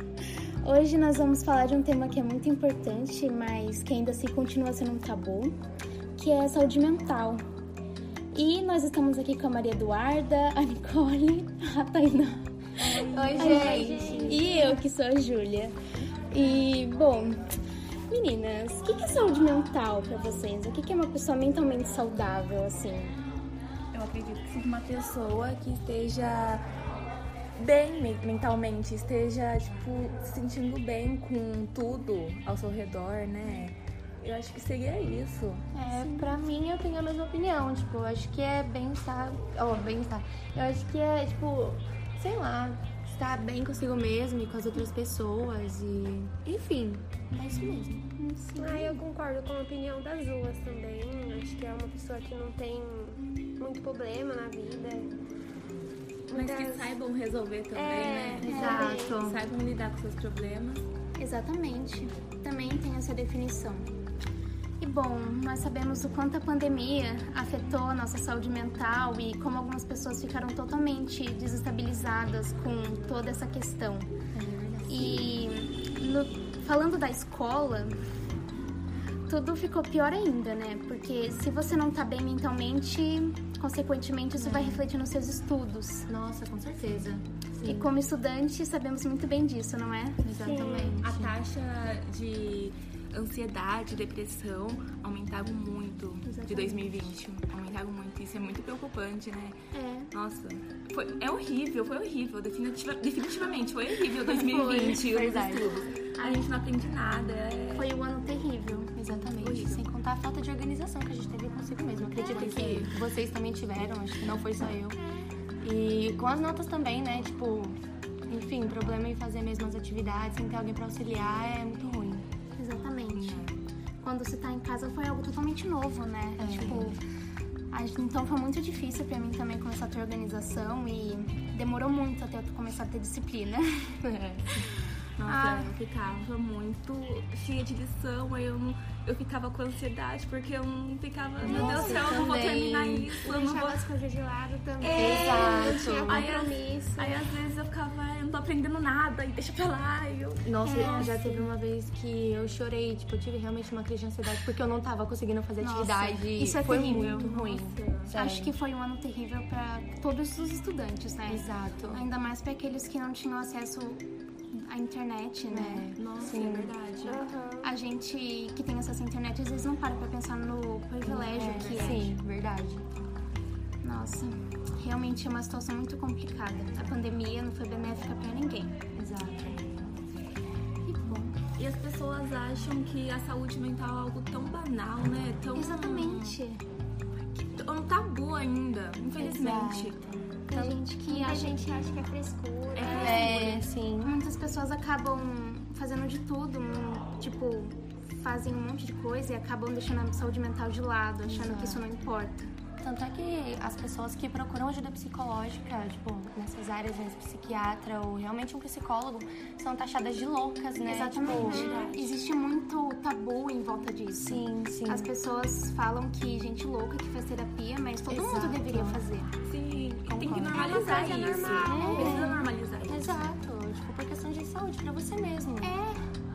Hoje nós vamos falar de um tema que é muito importante, mas que ainda assim continua sendo um tabu, que é a saúde mental. E nós estamos aqui com a Maria Eduarda, a Nicole, a Tainá Oi, Ai, gente. e eu, que sou a Júlia. E, bom, meninas, o que que é saúde mental pra vocês? O que que é uma pessoa mentalmente saudável, assim? Eu acredito que seja uma pessoa que esteja bem me- mentalmente, esteja, tipo, se sentindo bem com tudo ao seu redor, né? Eu acho que seria isso. É, pra mim eu tenho a mesma opinião, tipo, eu acho que é bem-estar, ó, bem-estar, eu acho que é, tipo, sei lá, estar bem consigo mesmo e com as outras pessoas e, enfim, é isso mesmo. Ah, eu concordo com a opinião das duas também. Acho que é uma pessoa que não tem muito problema na vida. Mas que Muitas- saibam resolver também, É, né? Exato. Saibam lidar com seus problemas. Exatamente. Também tem essa definição. E bom, nós sabemos o quanto a pandemia afetou a nossa saúde mental e como algumas pessoas ficaram totalmente desestabilizadas com toda essa questão. E no- falando da escola, tudo ficou pior ainda, né? Porque se você não tá bem mentalmente, consequentemente isso vai refletir nos seus estudos. Nossa, com certeza. E como estudante, sabemos muito bem disso, não é? Exatamente. A taxa de ansiedade, depressão aumentaram muito de 2020. Aumentaram muito. Isso é muito preocupante, né? É. Nossa, foi, é horrível, foi horrível. definitiva- definitivamente, foi horrível 2020. os verdade. estudos. A gente não aprende nada. é- Foi um ano terrível. Exatamente, sem contar a falta de organização que a gente teve consigo mesmo. Acredito que vocês também tiveram, acho que não foi só eu. E com as notas também, né? Tipo, enfim, problema em fazer mesmo as atividades, sem ter alguém pra auxiliar é muito ruim. Exatamente. Quando você tá em casa foi algo totalmente novo, né? Tipo, a- então foi muito difícil pra mim também começar a ter organização e demorou muito até eu começar a ter disciplina. Nossa, eu ficava muito cheia de lição, aí eu, não- eu ficava com ansiedade, porque eu não ficava, meu Deus do céu, eu não vou também. terminar isso, eu não vou. Deixava as coisas de lado também. É, não tinha aí as- compromisso. Aí às vezes eu ficava, ai, eu não tô aprendendo nada, e deixa pra lá, e eu. Nossa, já teve uma vez que eu chorei, tipo, eu tive realmente uma crise de ansiedade porque eu não tava conseguindo fazer Nossa, atividade. isso é foi terrível. muito ruim. sério. Acho que foi um ano terrível pra todos os estudantes, né? Exato. Ainda mais pra aqueles que não tinham acesso à internet, né? É. Nossa, Sim. é verdade. Aham. A gente que tem acesso à internet às vezes não para pra pensar no privilégio É, que Sim, verdade. Nossa, realmente é uma situação muito complicada. A pandemia não foi benéfica pra ninguém. Exato. Que bom. E as pessoas acham que a saúde mental é algo tão banal, né? Tão, Exatamente. É um tabu ainda, infelizmente. Tem gente que A acha gente acha que é frescura. É, sim. muitas pessoas acabam fazendo de tudo, um- tipo, fazem um monte de coisa e acabam deixando a saúde mental de lado, achando que isso não importa. Tanto é que as pessoas que procuram ajuda psicológica, tipo, nessas áreas, né, psiquiatra ou realmente um psicólogo, são taxadas de loucas, né? Exatamente. Tipo, Existe muito tabu em volta disso. sim, sim. As pessoas falam que gente louca que faz terapia, mas todo Exato. mundo deveria fazer. Sim, e tem que Concordo. normalizar É uma coisa isso. normal. Precisa normalizar isso. Exato. Tipo, por questão de saúde, pra você mesmo.